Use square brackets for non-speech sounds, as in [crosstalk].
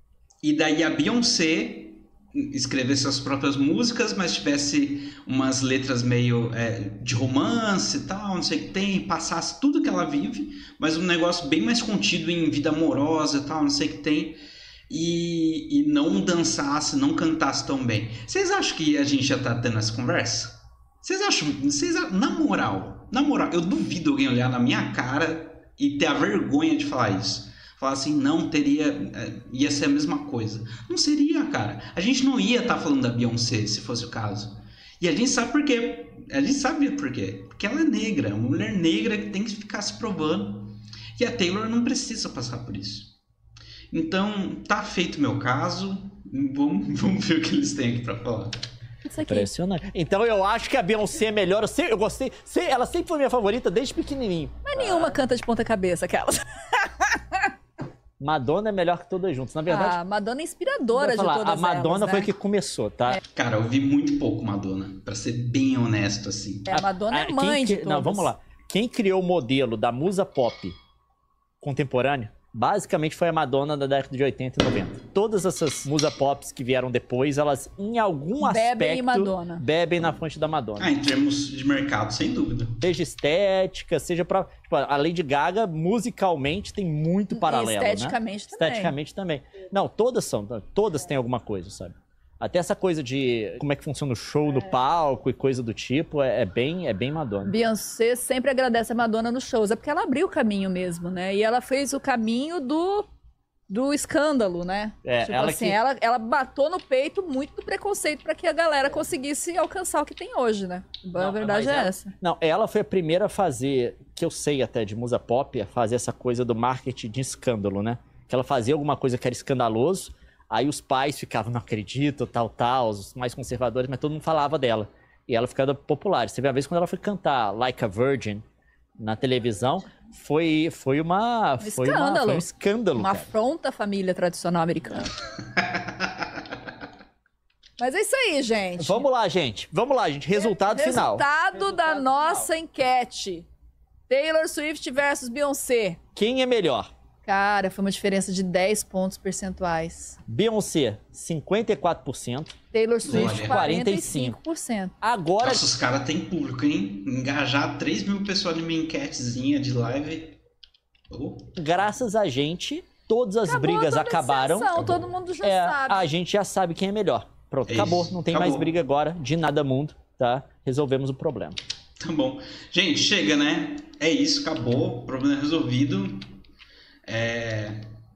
E daí a Beyoncé escrevesse as próprias músicas, mas tivesse umas letras meio é, de romance e tal, não sei o que tem, passasse tudo que ela vive, mas um negócio bem mais contido em vida amorosa e tal, não sei o que tem, e, e não dançasse, não cantasse tão bem. Vocês acham que a gente já tá tendo essa conversa? Vocês acham, vocês, na moral, na moral, eu duvido alguém olhar na minha cara e ter a vergonha de falar isso. Falar assim, não teria, é, ia ser a mesma coisa. Não seria, cara. A gente não ia estar falando da Beyoncé, se fosse o caso. E a gente sabe por quê. A gente sabe por quê. Porque ela é negra, é uma mulher negra que tem que ficar se provando. E a Taylor não precisa passar por isso. Então, tá feito meu caso. Vamos, [laughs] vamos ver o que eles têm aqui pra falar. Isso aqui. Impressionante. Então eu acho que a Beyoncé é melhor. Eu, sei- eu gostei. sei- ela sempre foi minha favorita desde pequenininho. Mas nenhuma canta de ponta cabeça, aquelas. [laughs] Madonna é melhor que todas juntas. Na verdade, a Madonna é inspiradora vou de falar, todas a Madonna elas, foi né? que começou, tá? Cara, eu vi muito pouco Madonna, pra ser bem honesto assim. É, a Madonna é quem mãe de cri- todas. Não, vamos lá. Quem criou o modelo da musa pop contemporânea, basicamente foi a Madonna da década de 80 e 90. Todas essas musa pops que vieram depois, elas em algum Bebem aspecto bebem na fonte da Madonna. Ah, em termos de mercado, sem dúvida. Seja estética, seja pra. Tipo, a Lady Gaga, musicalmente, tem muito paralelo. E né? esteticamente também. Esteticamente também. Não, todas são. Todas têm alguma coisa, sabe? Até essa coisa de como é que funciona o show no palco e coisa do tipo é, é bem, é bem Madonna. Beyoncé sempre agradece a Madonna nos shows. É porque ela abriu o caminho mesmo, né? E ela fez o caminho do, do escândalo, né? É, tipo ela assim, que- ela, ela batou no peito muito do preconceito para que a galera conseguisse alcançar o que tem hoje, né? A Não, verdade mas é ela- essa. Não, ela foi a primeira a fazer, que eu sei até de musa pop, a fazer essa coisa do marketing de escândalo, né? Que ela fazia alguma coisa que era escandaloso, aí os pais ficavam, não acredito, tal, tal, os mais conservadores, mas todo mundo falava dela. E ela ficava popular. Você vê a vez quando ela foi cantar Like a Virgin na televisão, foi, foi uma. Foi, uma, escândalo. foi um escândalo. Uma cara. afronta à família tradicional americana. [laughs] Mas é isso aí, gente. Vamos lá, gente. Vamos lá, gente. Resultado final. Resultado da nossa enquete. Taylor Swift versus Beyoncé. Quem é melhor? Cara, foi uma diferença de 10 pontos percentuais. Beyoncé, 54%. Taylor Swift, Olha. 45%. Agora, Nossa, os caras têm público, hein? Engajar 3 mil pessoas numa enquetezinha de live. Oh, graças a gente, todas as Acabou brigas toda acabaram. exceção, todo mundo já É, sabe. a gente já sabe quem é melhor. Pronto, É acabou. Não tem acabou. mais briga agora de nada mundo, tá? Resolvemos o problema. tá bom. Gente, chega, né? É isso, acabou. Problema resolvido. É...